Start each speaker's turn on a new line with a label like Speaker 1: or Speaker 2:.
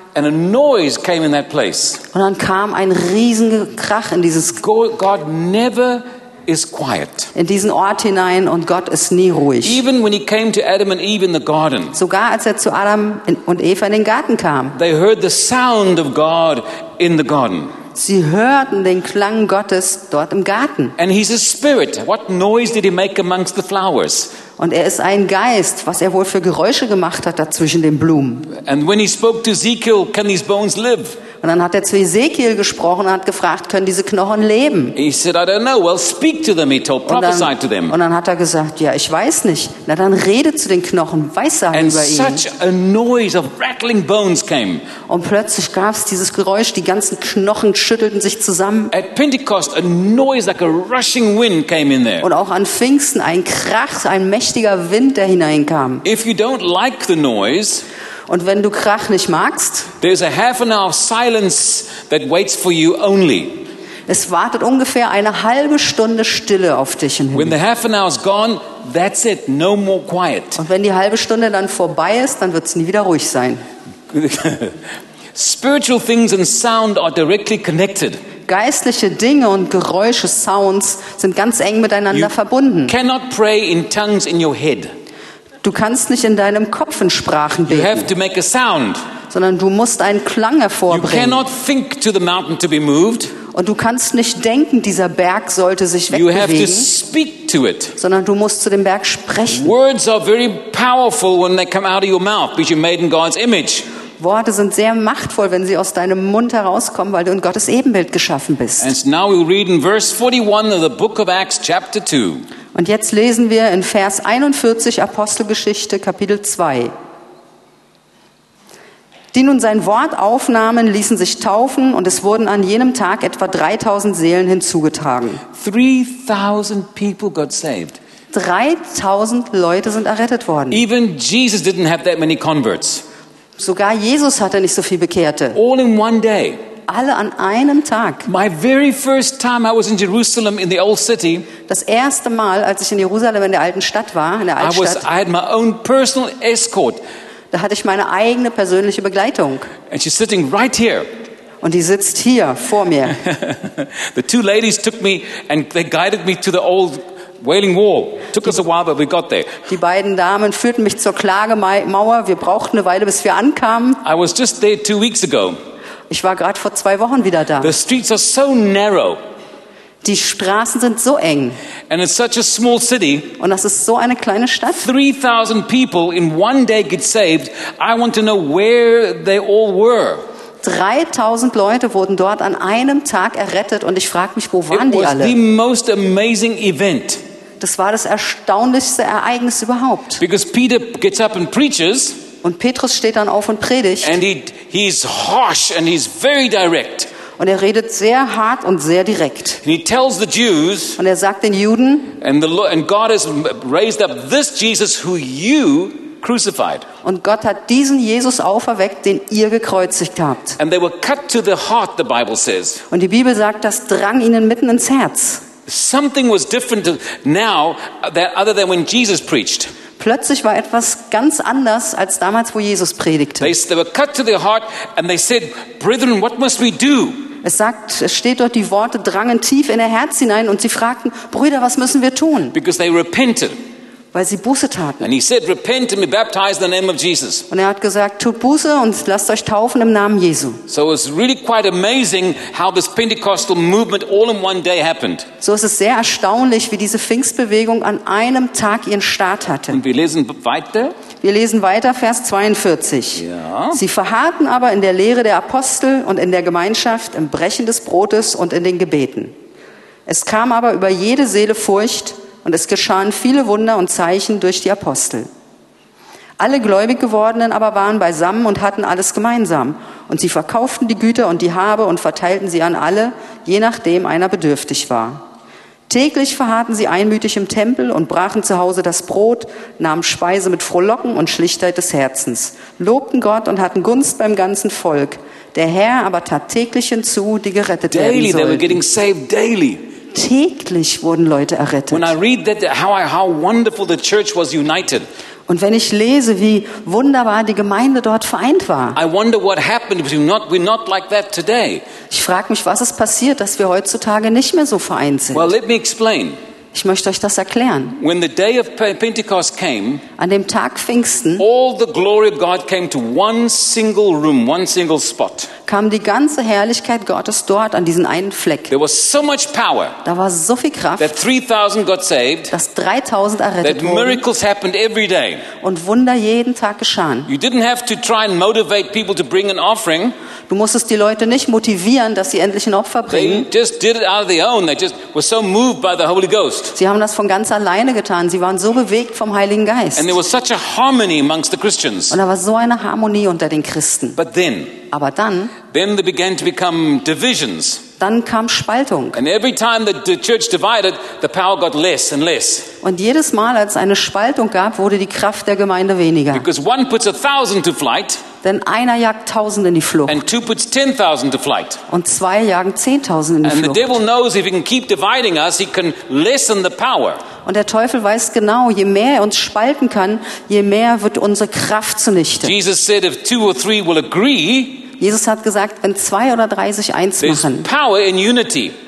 Speaker 1: and a noise came in that place.
Speaker 2: und dann kam ein riesiger Krach in, dieses,
Speaker 1: Go- God never is quiet.
Speaker 2: in diesen Ort hinein und Gott ist nie ruhig.
Speaker 1: Even when he came to Adam and Eve in the garden,
Speaker 2: Sogar als er zu Adam in- und Eva in den Garten kam.
Speaker 1: they heard the sound of God in the garden.
Speaker 2: Sie hörten den Klang Gottes dort im Garten.
Speaker 1: And he's a spirit. What noise did he make amongst the flowers?
Speaker 2: Und er ist ein Geist, was er wohl für Geräusche gemacht hat da zwischen den Blumen.
Speaker 1: And when he spoke to Ezekiel, can these bones live?
Speaker 2: Und dann hat er zu Ezekiel gesprochen und hat gefragt, können diese Knochen leben?
Speaker 1: He said, I don't know. Well, speak to them, he told,
Speaker 2: Und dann,
Speaker 1: prophesy to them.
Speaker 2: und dann hat er gesagt, ja, ich weiß nicht. Na dann rede zu den Knochen, weissage
Speaker 1: And
Speaker 2: über ihn.
Speaker 1: such a noise of rattling bones came.
Speaker 2: Und plötzlich gab es dieses Geräusch, die ganzen Knochen schüttelten sich zusammen.
Speaker 1: At Pentecost, a noise like a rushing wind came in there.
Speaker 2: Und auch an Pfingsten ein Krach, ein mächtiger Wind, der hineinkam.
Speaker 1: If you don't like the noise,
Speaker 2: Und wenn du Krach nicht magst,
Speaker 1: there's a half an hour of silence that waits for you only.
Speaker 2: es wartet ungefähr eine halbe Stunde Stille auf dich im Himmel.
Speaker 1: When the half an hour's gone, that's it, no more quiet.
Speaker 2: Und wenn die halbe Stunde dann vorbei ist, dann wird es nie wieder ruhig sein.
Speaker 1: Spiritual things and sound are directly connected.
Speaker 2: Geistliche Dinge und Geräusche, Sounds sind ganz eng miteinander verbunden.
Speaker 1: Cannot pray in tongues in your head.
Speaker 2: Du kannst nicht in deinem Kopf in Sprachen
Speaker 1: You
Speaker 2: beten.
Speaker 1: have to make a sound.
Speaker 2: sondern du musst einen Klang
Speaker 1: You
Speaker 2: hervorbringen.
Speaker 1: cannot think to the mountain to be moved.
Speaker 2: Und du kannst nicht denken, dieser Berg sollte sich
Speaker 1: You have to
Speaker 2: wegbewegen,
Speaker 1: speak to it.
Speaker 2: sondern du musst zu dem Berg sprechen.
Speaker 1: Words are very powerful when they come out of your mouth because you're made in God's image.
Speaker 2: Worte sind sehr machtvoll, wenn sie aus deinem Mund herauskommen, weil du in Gottes Ebenbild geschaffen bist.
Speaker 1: And so now we'll read in verse 41 of the book of Acts, chapter 2.
Speaker 2: Und jetzt lesen wir in Vers 41 Apostelgeschichte Kapitel 2. Die nun sein Wort aufnahmen, ließen sich taufen und es wurden an jenem Tag etwa 3000 Seelen hinzugetragen.
Speaker 1: 3,000 people got saved.
Speaker 2: 3000 Leute sind errettet worden.
Speaker 1: Even Jesus didn't have that many converts.
Speaker 2: Sogar Jesus hatte nicht so viel Bekehrte.
Speaker 1: All in one day.
Speaker 2: Alle an einem Tag.
Speaker 1: My very first time I was in Jerusalem in the old city,
Speaker 2: Das erste Mal, als ich in Jerusalem in der alten Stadt war, in der
Speaker 1: I, was,
Speaker 2: Altstadt,
Speaker 1: I had my own personal escort.
Speaker 2: da hatte ich meine eigene persönliche Begleitung.
Speaker 1: And she's sitting right here.
Speaker 2: und die sitzt hier vor mir.
Speaker 1: the two ladies took me and they guided me to the old Wailing Wall. Took us a while, but we got there.
Speaker 2: Die beiden Damen führten mich zur Klagemauer. Wir brauchten eine Weile, bis wir ankamen.
Speaker 1: I was just there two weeks ago.
Speaker 2: Ich war gerade vor zwei Wochen wieder da.
Speaker 1: The streets are so narrow,
Speaker 2: Die Straßen sind so eng
Speaker 1: and it's such a small city.
Speaker 2: und das ist so eine kleine Stadt.
Speaker 1: 3,000 people in one day get saved. I want to know where they all were.
Speaker 2: 3000 Leute wurden dort an einem Tag errettet und ich frage mich, wo waren
Speaker 1: It
Speaker 2: die
Speaker 1: was the
Speaker 2: alle?
Speaker 1: most amazing event
Speaker 2: Das war das erstaunlichste Ereignis überhaupt.
Speaker 1: because Peter gets up and preaches,
Speaker 2: Und Petrus steht dann auf und predigt
Speaker 1: and he, he's harsh and he's very direct.
Speaker 2: und er redet sehr hart und sehr direkt.
Speaker 1: And he tells the Jews,
Speaker 2: Und er sagt den Juden
Speaker 1: and, the, Lo- and God has raised up this Jesus who you crucified.
Speaker 2: und Gott hat diesen Jesus auferweckt, den ihr gekreuzigt habt.
Speaker 1: And they were cut to the heart, the Bible says.
Speaker 2: Und die Bibel sagt, das drang ihnen mitten ins Herz.
Speaker 1: Something was different now uh, that other than when Jesus preached.
Speaker 2: Plötzlich war etwas ganz anders als damals, wo Jesus predigte.
Speaker 1: They, they were cut to the heart and they said, Brethren, what must we do?
Speaker 2: Es sagt, es steht dort, die Worte drangen tief in ihr Herz hinein und sie fragten, Brüder, was müssen wir tun?
Speaker 1: Because they repented.
Speaker 2: Weil sie Buße taten.
Speaker 1: And he said, Repent and be baptized in the name of Jesus.
Speaker 2: Und er hat gesagt, tut Buße und lasst euch taufen im Namen Jesu.
Speaker 1: So it's really quite amazing how this Pentecostal movement all in one day happened.
Speaker 2: So ist es sehr erstaunlich, wie diese Pfingstbewegung an einem Tag ihren Start hatte.
Speaker 1: Und wir lesen weiter.
Speaker 2: Wir lesen weiter, Vers 42.
Speaker 1: Ja.
Speaker 2: Sie verharrten aber in der Lehre der Apostel und in der Gemeinschaft, im Brechen des Brotes und in den Gebeten. Es kam aber über jede Seele Furcht und es geschahen viele Wunder und Zeichen durch die Apostel. Alle gläubig gewordenen aber waren beisammen und hatten alles gemeinsam. Und sie verkauften die Güter und die Habe und verteilten sie an alle, je nachdem einer bedürftig war. Täglich verharrten sie einmütig im Tempel und brachen zu Hause das Brot, nahmen Speise mit Frohlocken und Schlichtheit des Herzens, lobten Gott und hatten Gunst beim ganzen Volk. Der Herr aber tat täglich hinzu, die gerettet werden
Speaker 1: Daily, they were
Speaker 2: sollten.
Speaker 1: getting saved daily.
Speaker 2: Täglich wurden Leute
Speaker 1: When
Speaker 2: errettet.
Speaker 1: I read that, how, I, how wonderful the church was united,
Speaker 2: Und wenn ich lese, wie wunderbar die Gemeinde dort vereint war,
Speaker 1: I wonder what happened because we're not, we're not like that today.
Speaker 2: Ich frage mich, was ist passiert, dass wir heutzutage nicht mehr so vereint sind.
Speaker 1: Well, let me explain.
Speaker 2: Ich möchte euch das erklären.
Speaker 1: When the day of Pe- Pentecost came,
Speaker 2: An dem Tag Pfingsten
Speaker 1: all the glory of God came to one single room, one single spot.
Speaker 2: kam die ganze Herrlichkeit Gottes dort an diesen einen Fleck.
Speaker 1: There was so much power
Speaker 2: Da war so viel
Speaker 1: that
Speaker 2: Kraft,
Speaker 1: 3,000 got saved,
Speaker 2: dass 3000
Speaker 1: that
Speaker 2: errettet wurden
Speaker 1: miracles happened every day.
Speaker 2: und Wunder jeden Tag geschahen.
Speaker 1: You didn't have to try and motivate people to bring an offering.
Speaker 2: Du musstest die Leute nicht motivieren, dass sie endlich ein Opfer
Speaker 1: They
Speaker 2: bringen.
Speaker 1: just did it out of their own. They just were so moved by the Holy Ghost.
Speaker 2: Sie haben das von ganz alleine getan. Sie waren so bewegt vom Heiligen Geist.
Speaker 1: And there
Speaker 2: Und
Speaker 1: was such a harmony amongst the Christians.
Speaker 2: da war so eine Harmonie unter den Christen.
Speaker 1: But then,
Speaker 2: Aber dann,
Speaker 1: then there began to become divisions.
Speaker 2: dann kam Spaltung.
Speaker 1: And every time that the church divided, the power got less and less.
Speaker 2: Und jedes Mal, als es eine Spaltung gab, wurde die Kraft der Gemeinde weniger.
Speaker 1: Because one puts a thousand to flight,
Speaker 2: Denn einer jagt tausend in die Flucht
Speaker 1: and two puts 10,000 to flight.
Speaker 2: und zwei jagen zehntausend in die
Speaker 1: And the
Speaker 2: Flucht.
Speaker 1: devil knows if he can keep dividing us, he can lessen the power.
Speaker 2: Und der Teufel weiß genau, je mehr er uns spalten kann, je mehr wird unsere Kraft zunichte.
Speaker 1: Jesus said, if two or three will agree,
Speaker 2: Jesus hat gesagt, wenn zwei oder drei sich eins
Speaker 1: there's
Speaker 2: machen,
Speaker 1: power in unity.